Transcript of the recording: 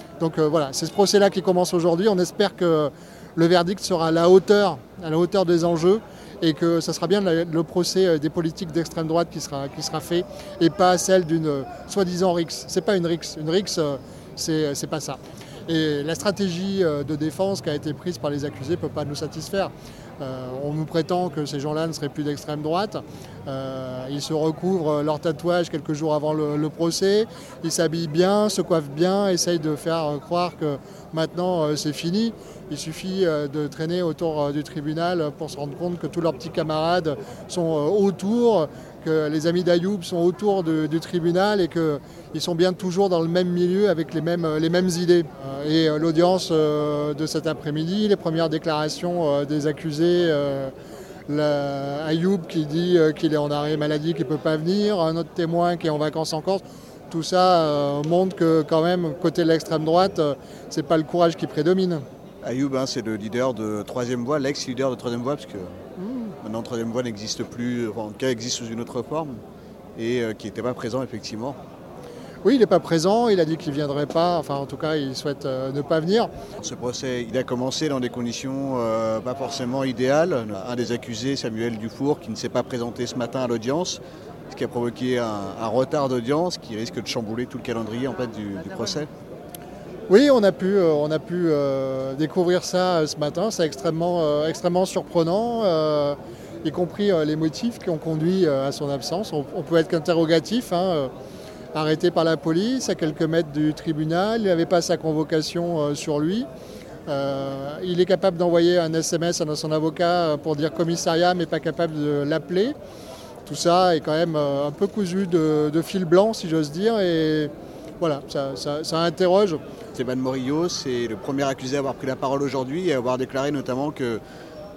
Donc voilà, c'est ce procès-là qui commence aujourd'hui. On espère que le verdict sera à la hauteur, à la hauteur des enjeux et que ça sera bien le, procès des politiques d'extrême droite qui sera, fait et pas celle d'une soi-disant RIX. C'est pas une RIX. Une RIX, c'est pas ça. Et la stratégie de défense qui a été prise par les accusés ne peut pas nous satisfaire. Euh, on nous prétend que ces gens-là ne seraient plus d'extrême droite. Euh, ils se recouvrent leur tatouage quelques jours avant le, procès. Ils s'habillent bien, se coiffent bien, essayent de faire croire que maintenant euh, c'est fini. Il suffit de traîner autour du tribunal pour se rendre compte que tous leurs petits camarades sont autour, que les amis d'Ayoub sont autour du tribunal et qu'ils sont bien toujours dans le même milieu avec les mêmes, idées. Et l'audience de cet après-midi, les premières déclarations des accusés, euh, la- Ayoub qui dit euh, qu'il est en arrêt maladie, qu'il ne peut pas venir, un autre témoin qui est en vacances en Corse, tout ça euh, montre que quand même, côté de l'extrême droite, c'est pas le courage qui prédomine. Ayoub, hein, c'est le leader de Troisième Voie, l'ex-leader de Troisième Voie, parce que maintenant Troisième Voie n'existe plus, enfin, en tout cas existe sous une autre forme, et euh, qui n'était pas présent effectivement. Oui, il n'est pas présent, il a dit qu'il ne viendrait pas, enfin en tout cas il souhaite euh, ne pas venir. Ce procès, il a commencé dans des conditions euh, pas forcément idéales. Un des accusés, Samuel Dufour, qui ne s'est pas présenté ce matin à l'audience, ce qui a provoqué un, un retard d'audience qui risque de chambouler tout le calendrier en fait, du, du procès. Oui, on a pu, euh, on a pu euh, découvrir ça ce matin, c'est extrêmement, extrêmement surprenant, y compris les motifs qui ont conduit à son absence. On, peut être qu'interrogatif, hein, arrêté par la police à quelques mètres du tribunal, il n'avait pas sa convocation euh, sur lui. Euh, il est capable d'envoyer un SMS à son avocat euh, pour dire commissariat, mais pas capable de l'appeler. Tout ça est quand même un peu cousu de, fil blanc, si j'ose dire, et voilà, ça, interroge. Stéban Morillo, c'est le premier accusé à avoir pris la parole aujourd'hui et à avoir déclaré notamment que,